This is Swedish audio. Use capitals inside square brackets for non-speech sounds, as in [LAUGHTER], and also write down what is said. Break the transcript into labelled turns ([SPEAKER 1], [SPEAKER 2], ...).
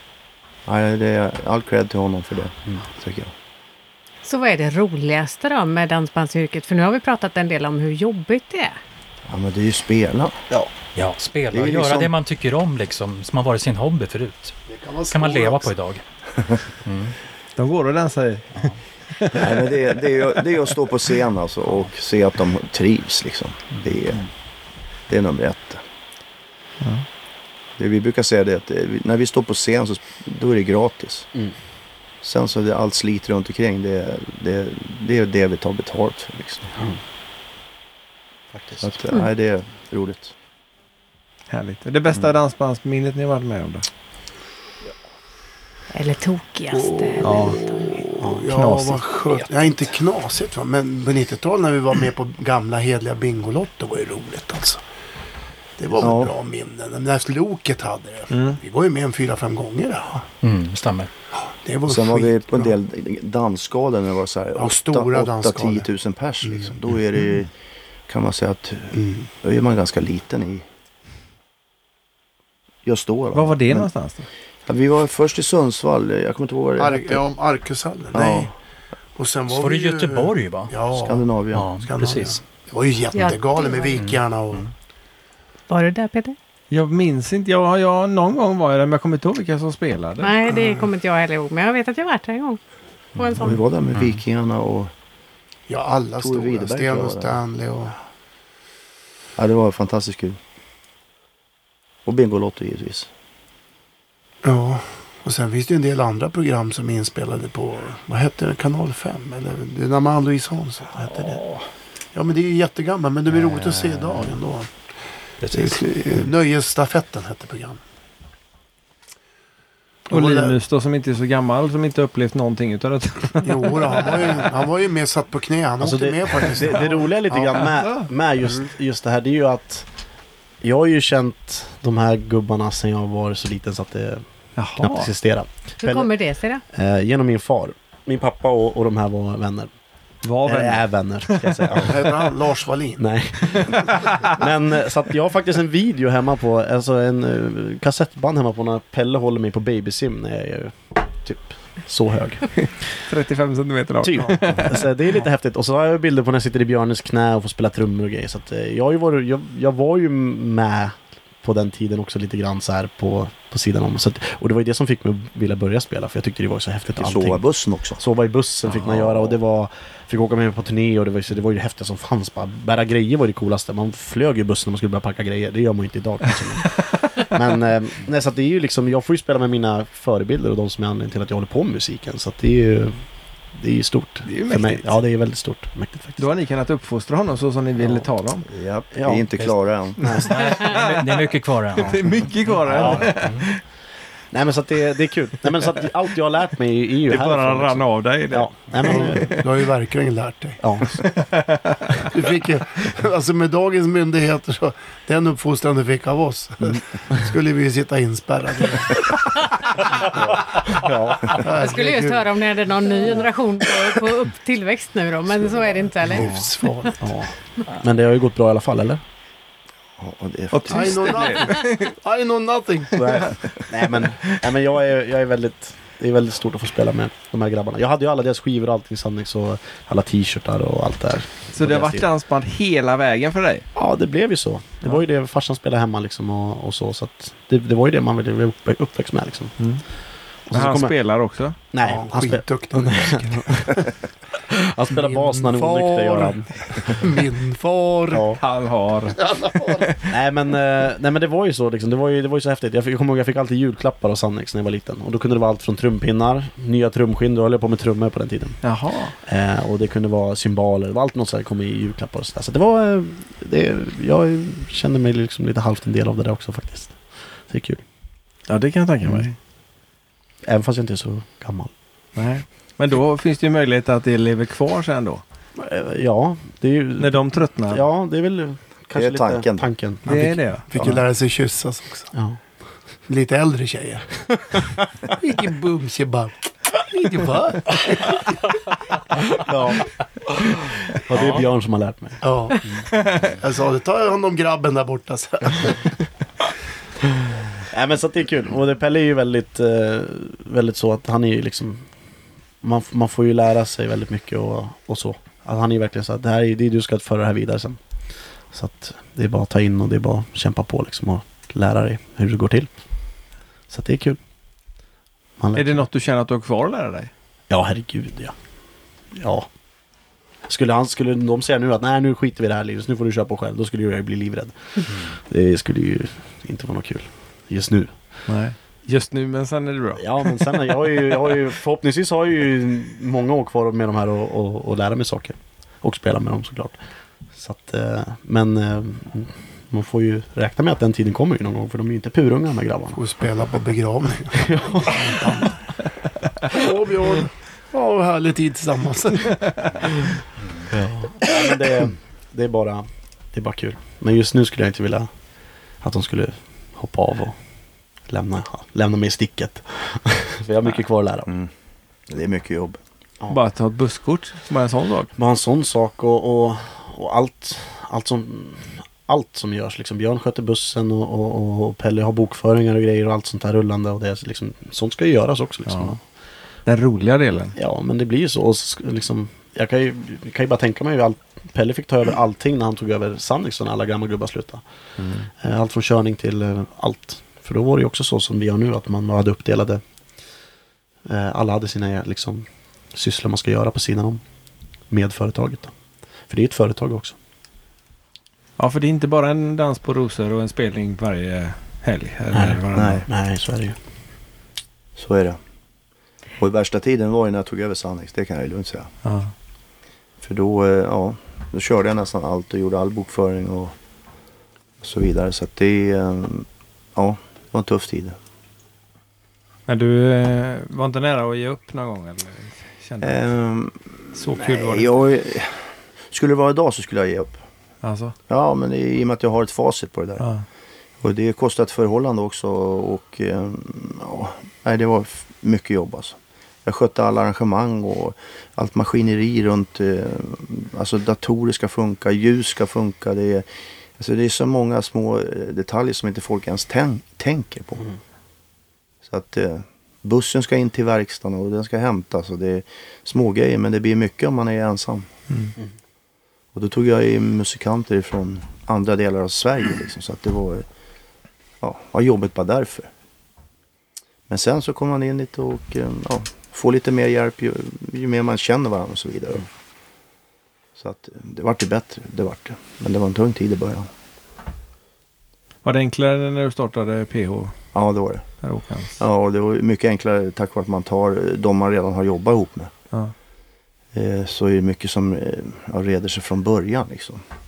[SPEAKER 1] nej, det är all cred till honom för det. Tycker jag.
[SPEAKER 2] Så vad är det roligaste då med dansbandsyrket? För nu har vi pratat en del om hur jobbigt det är.
[SPEAKER 1] Ja men det är ju spela.
[SPEAKER 3] Ja, spela,
[SPEAKER 1] Det är ju
[SPEAKER 3] göra
[SPEAKER 1] liksom-
[SPEAKER 3] det man tycker om liksom, som har varit sin hobby förut.
[SPEAKER 4] Det kan, vara
[SPEAKER 3] kan man
[SPEAKER 4] svårt
[SPEAKER 3] leva
[SPEAKER 4] också.
[SPEAKER 3] på idag. Mm.
[SPEAKER 5] De går och dansar i.
[SPEAKER 1] [LAUGHS] Nej, men det, är- det, är, ju- det är att stå på scen alltså och se att de trivs liksom. Det är, det är nummer ett. Det vi brukar säga det är att eh, vi- när vi står på scen så då är det gratis.
[SPEAKER 6] Mm.
[SPEAKER 1] Sen så är det allt slit runt omkring det, är- det, är- det är det vi tar betalt för. Liksom.
[SPEAKER 6] Faktiskt.
[SPEAKER 1] Så att,
[SPEAKER 6] Mm.
[SPEAKER 1] eh, nej, det är roligt.
[SPEAKER 5] Härligt. Det
[SPEAKER 6] Mm.
[SPEAKER 5] bästa dansbandsminnet ni har varit med om då?
[SPEAKER 2] Eller tokigaste. eller
[SPEAKER 5] Ja.
[SPEAKER 2] något annat.
[SPEAKER 4] Ja,
[SPEAKER 5] knasigt.
[SPEAKER 4] vad skönt. Ja, inte knasigt va? men på 90-talet när vi var med på gamla hedliga Bingolotto var ju roligt alltså. Det var väl
[SPEAKER 1] Ja.
[SPEAKER 4] bra minnen. Men när Loket hade det.
[SPEAKER 5] Mm.
[SPEAKER 4] Vi var ju med en fyra, fem gånger där.
[SPEAKER 3] Mm, stämmer.
[SPEAKER 4] Det var
[SPEAKER 1] Sen var vi på en
[SPEAKER 4] skitbra.
[SPEAKER 1] del dansgalor när det var så här
[SPEAKER 4] Ja, stora Mm. dansgalor.
[SPEAKER 1] 8-10 000 pers. Liksom. Då är det ju, kan man säga att
[SPEAKER 4] Mm.
[SPEAKER 1] då är man ganska liten i... Jag står.
[SPEAKER 5] Var var det
[SPEAKER 1] Men-
[SPEAKER 5] någonstans? Då?
[SPEAKER 1] Ja, Vi var först i Sundsvall. Jag kommer inte ihåg vad det
[SPEAKER 4] Ark,
[SPEAKER 1] hette.
[SPEAKER 4] ja, om Arkushallen.
[SPEAKER 1] Mm. Ja.
[SPEAKER 4] Nej. Och sen
[SPEAKER 3] Så
[SPEAKER 4] var
[SPEAKER 3] var det
[SPEAKER 4] vi ju-
[SPEAKER 3] Göteborg va?
[SPEAKER 4] Ja,
[SPEAKER 1] Skandinavien.
[SPEAKER 3] Ja,
[SPEAKER 4] Skandinavien.
[SPEAKER 3] precis.
[SPEAKER 4] det var ju jättegalen med
[SPEAKER 2] Ja, det var-
[SPEAKER 4] vikingarna och...
[SPEAKER 1] Mm.
[SPEAKER 2] Var du där Peter?
[SPEAKER 5] Jag minns inte. Jag, jag, någon gång var jag där men jag kommer inte ihåg vilka som spelade.
[SPEAKER 2] Nej, det kommer inte jag heller ihåg. Men jag vet att jag varit där en gång. På en
[SPEAKER 1] Och vi
[SPEAKER 2] sån.
[SPEAKER 5] Mm.
[SPEAKER 1] var där med vikingarna och...
[SPEAKER 4] Ja, alla
[SPEAKER 1] Tore
[SPEAKER 4] stora.
[SPEAKER 1] Widerberg
[SPEAKER 4] Sten
[SPEAKER 1] var
[SPEAKER 4] och
[SPEAKER 1] där.
[SPEAKER 4] Stanley och...
[SPEAKER 1] Ja, det var fantastiskt kul. Och Bingolotto givetvis.
[SPEAKER 4] Ja, och sen finns det ju en del andra program som är inspelade på, vad hette det, kanal 5? Eller det är när man Louise Hansson, vad hette det? Ja, men det är ju jättegammalt, men det blir roligt att se idag ändå. eh,
[SPEAKER 3] Precis.
[SPEAKER 4] Nöjesstafetten hette programmet.
[SPEAKER 5] Och
[SPEAKER 4] var där-
[SPEAKER 5] Linus då som inte är så gammal som inte upplevt någonting utan att...
[SPEAKER 4] Jo, då, han, var ju, han var ju med satt på knä. Han
[SPEAKER 6] Alltså,
[SPEAKER 4] åkte
[SPEAKER 6] det-
[SPEAKER 4] med faktiskt.
[SPEAKER 6] Det, det roliga lite grann med, med just, just det här, det är ju att jag har ju känt de här gubbarna sedan jag var så liten så att det
[SPEAKER 5] [LAUGHS]
[SPEAKER 6] knappt
[SPEAKER 5] Jaha.
[SPEAKER 6] existerar.
[SPEAKER 2] Hur kommer det sig då?
[SPEAKER 6] Eh, genom min far. Min pappa och, och de här var vänner.
[SPEAKER 5] Var
[SPEAKER 6] Eh,
[SPEAKER 5] väl.
[SPEAKER 6] Är vänner, ska jag
[SPEAKER 4] [LAUGHS]
[SPEAKER 6] säga. Ja.
[SPEAKER 4] Hette han Lars Wallin?
[SPEAKER 6] Nej. Men eh, så att jag har faktiskt en video hemma på, alltså en eh, kassettband hemma på när Pelle håller mig på babysim när jag är eh, typ så hög.
[SPEAKER 5] 35 centimeter lång.
[SPEAKER 6] Typ. Så det är lite häftigt. Och så har jag bilder på när jag sitter i Björnes knä och får spela trummor och grejer. Så att eh, jag, har ju varit, jag, jag var ju med på den tiden också lite grann så här på, på sidan om. Så att, och det var ju det som fick mig att vilja börja spela för jag tyckte det var så häftigt.
[SPEAKER 1] Och
[SPEAKER 6] allting.
[SPEAKER 1] sova i bussen också.
[SPEAKER 6] Sova i bussen fick man göra och det var Fick åka med på turné och det var, så det var ju det häftiga som fanns bara Bära grejer var det coolaste Man flög ju i bussen när man skulle börja packa grejer Det gör man ju inte idag kanske.
[SPEAKER 5] [LAUGHS]
[SPEAKER 6] Men eh, nej, så att det är ju liksom Jag får ju spela med mina förebilder och de som är anledningen till att jag håller på med musiken Så att det är ju Det är ju stort
[SPEAKER 5] Det är ju
[SPEAKER 6] för mig.
[SPEAKER 5] mäktigt.
[SPEAKER 6] Ja det är väldigt stort Mäktigt faktiskt
[SPEAKER 5] Då har ni kunnat uppfostra honom så som ni ville ta dem.
[SPEAKER 1] Japp, vi
[SPEAKER 6] Ja,
[SPEAKER 1] är inte
[SPEAKER 3] visst.
[SPEAKER 1] klara än.
[SPEAKER 5] [LAUGHS]
[SPEAKER 3] Det är mycket kvar än.
[SPEAKER 5] Det är mycket kvar än.
[SPEAKER 6] Nej men så att det, det är kul Nej men så att allt jag har lärt mig är ju
[SPEAKER 5] Det bara Mm.
[SPEAKER 6] härifrån,
[SPEAKER 5] rann
[SPEAKER 6] liksom.
[SPEAKER 5] av dig. det.
[SPEAKER 6] Ja, nej men
[SPEAKER 4] Du har ju verkligen lärt dig.
[SPEAKER 6] Ja,
[SPEAKER 4] Du fick ju, alltså med dagens myndigheter så, den uppfostran du fick av oss,
[SPEAKER 6] Mm.
[SPEAKER 4] skulle vi ju sitta inspärrade.
[SPEAKER 6] ja.
[SPEAKER 2] Jag skulle just höra om ni hade någon ny generation på- på upp tillväxt nu då. Men så är det inte
[SPEAKER 5] Mm.
[SPEAKER 2] eller?
[SPEAKER 4] Livsfarligt.
[SPEAKER 6] ja. Men det har ju gått bra i alla fall eller?
[SPEAKER 1] Ja, och det är
[SPEAKER 5] Och
[SPEAKER 4] I
[SPEAKER 5] tyst
[SPEAKER 4] know
[SPEAKER 5] det
[SPEAKER 4] nothing. I know nothing.
[SPEAKER 6] Nej, [LAUGHS] nej men, nej, men jag, är, jag är väldigt... Det är väldigt stort att få spela med de här grabbarna. Jag hade ju alla deras skivor och allting Sannix och alla t-shirtar och allt det där.
[SPEAKER 5] Så det har varit dansband hela vägen för dig?
[SPEAKER 6] Ja, det blev ju så. Det var ju det farsan spelade hemma liksom och, och så. Så att det, det var ju det man ville bli upp, uppväxt med liksom.
[SPEAKER 5] Mm.
[SPEAKER 6] Och
[SPEAKER 5] Men
[SPEAKER 6] så
[SPEAKER 5] han
[SPEAKER 6] kommer-
[SPEAKER 5] spelar också?
[SPEAKER 6] Nej,
[SPEAKER 4] Ja,
[SPEAKER 6] han, spel,
[SPEAKER 4] Skitduktig.
[SPEAKER 6] han spelar bas när han är
[SPEAKER 4] Min
[SPEAKER 6] onykter gör
[SPEAKER 4] far.
[SPEAKER 6] han.
[SPEAKER 4] Min far.
[SPEAKER 6] Ja.
[SPEAKER 5] Han har.
[SPEAKER 6] nej, men, eh, nej men det var ju så liksom. Det var ju, det var ju så häftigt. Jag, fick, jag kommer ihåg jag fick alltid julklappar av Sannex när jag var liten. Och då kunde det vara allt från trumpinnar, nya trumskinn. Då höll jag på med trummor på den tiden.
[SPEAKER 5] Jaha.
[SPEAKER 6] Eh, och det kunde vara symboler, det var allt något sådär kom i julklappar och sådär. Så det var, eh, det, jag kände mig liksom lite halvt en del av det där också faktiskt. Så det är kul.
[SPEAKER 5] Ja, det kan jag tänka mig.
[SPEAKER 6] Även fast jag inte är så gammal.
[SPEAKER 5] Nej. Men då finns det ju möjlighet att det lever kvar sen då?
[SPEAKER 6] Eh, ja, det är ju,
[SPEAKER 5] När de tröttnar?
[SPEAKER 6] ja, det är väl kanske
[SPEAKER 1] är tanken.
[SPEAKER 6] lite tanken.
[SPEAKER 5] Det är det. va?
[SPEAKER 4] Fick ju lära sig kyssas också.
[SPEAKER 6] Ja.
[SPEAKER 4] Lite äldre tjejer. Vilken bumsjebab. Vilken vad?
[SPEAKER 6] [LAUGHS] ja. ja, det är Björn som har lärt mig.
[SPEAKER 4] Ja. Jag sa det, ta hand om grabben där borta. Så.
[SPEAKER 6] Nej men så att det är kul. Och det, Pelle är ju väldigt, eh, väldigt så att han är ju liksom man, f- man får ju lära sig väldigt mycket och, och så. Att han är ju verkligen så att det här är, det är du ska föra det här vidare sen. Så att det är bara att ta in och det är bara att kämpa på liksom och lära dig hur det går till. Så att det är kul. Man lär-
[SPEAKER 5] Är det något du känner att du har kvar att lära dig?
[SPEAKER 6] Ja herregud ja. Ja. Skulle, han, skulle de säga nu att nej nu
[SPEAKER 5] Mm.
[SPEAKER 6] skiter vi i det här Linus, nu får du köra på själv. Då skulle jag ju bli livrädd. Det skulle ju inte vara något kul. just nu.
[SPEAKER 5] Nej. Just nu, men sen är det bra.
[SPEAKER 6] Ja, men sen jag har ju, jag har ju förhoppningsvis har jag ju många år kvar med de här och, och, och lära mig saker. Och spela med dem såklart. Så att, eh, men eh, man får ju räkna med att den tiden kommer ju någon gång för de är ju inte purunga de här grabbarna.
[SPEAKER 4] Får spela på begravning. Åh Björn. Ja, vad härlig tid tillsammans.
[SPEAKER 6] Ja, men det, det, är bara, det är bara kul. Men just nu skulle jag inte vilja att de skulle hoppa av och lämna, lämna mig i sticket. [LAUGHS] för jag har mycket kvar att lära.
[SPEAKER 1] Mm. Det är mycket jobb.
[SPEAKER 5] Bara att ta ett busskort, bara en sån sak.
[SPEAKER 6] Bara en sån sak och, och, och allt, allt, som, allt som görs. Liksom Björn sköter bussen och, och, och Pelle har bokföringar och grejer och allt sånt där rullande. Och det, är liksom, sånt ska ju göras också. Liksom.
[SPEAKER 5] Ja. Den roliga delen.
[SPEAKER 6] Ja, men det blir ju så. Och så sk- liksom, jag kan ju, jag kan ju bara tänka mig hur all, Pelle fick ta över allting när han tog över Sandviksson när alla gamla gubbar slutade.
[SPEAKER 5] Mm.
[SPEAKER 6] Eh, Allt från körning till eh, allt. För då var det ju också så som vi gör nu, att man hade uppdelade. eh, Alla hade sina liksom, sysslor man ska göra på sidan om med företaget. Då. För det är ju ett företag också.
[SPEAKER 5] Ja, för det är inte bara en dans på rosor och en spelning varje helg. Eller varannan.
[SPEAKER 1] nej.
[SPEAKER 6] Nej, så är det ju.
[SPEAKER 1] Så är det. Och i värsta tiden var ju när jag tog över Sannex, det kan jag ju lugnt säga.
[SPEAKER 5] Ja.
[SPEAKER 1] För då, eh, ja, då körde jag nästan allt och gjorde all bokföring och och så vidare. Så att det, eh, ja, det var en tuff tid.
[SPEAKER 5] Men du eh, var inte nära att ge upp någon gång? Eller? Kände du att
[SPEAKER 1] Ehm,
[SPEAKER 5] så kul var det
[SPEAKER 1] nej, jag, skulle det vara idag så skulle jag ge upp.
[SPEAKER 5] Alltså,
[SPEAKER 1] Ja, men i, i och med att jag har ett facit på det där.
[SPEAKER 5] ja.
[SPEAKER 1] Och det kostar ett förhållande också och eh, ja, nej, det var f- mycket jobb alltså. Jag skötte alla arrangemang och allt maskineri runt, eh, alltså datorer ska funka, ljus ska funka. Det är, alltså det är så många små eh, detaljer som inte folk ens tän- tänker på. Så att eh, bussen ska in till verkstaden och den ska hämtas och det är små grejer men det blir mycket om man är ensam. Och då tog jag in musikanter från andra delar av Sverige liksom, så att det var ja, var jobbet bara därför. Men sen så kommer man in lite och eh, ja, får lite mer hjälp ju, ju mer man känner varandra och så vidare. Så att eh, det vart ju bättre, det vart det. Men det var en tung tid i början.
[SPEAKER 5] Var det enklare när du startade PH?
[SPEAKER 1] Ja, det var det.
[SPEAKER 5] Där Åkans?
[SPEAKER 1] Ja, och det var ju mycket enklare tack vare att man tar eh, de man redan har jobbat ihop med.
[SPEAKER 5] Ja.
[SPEAKER 1] Eh, så är det mycket som eh, ja, reder sig från början liksom.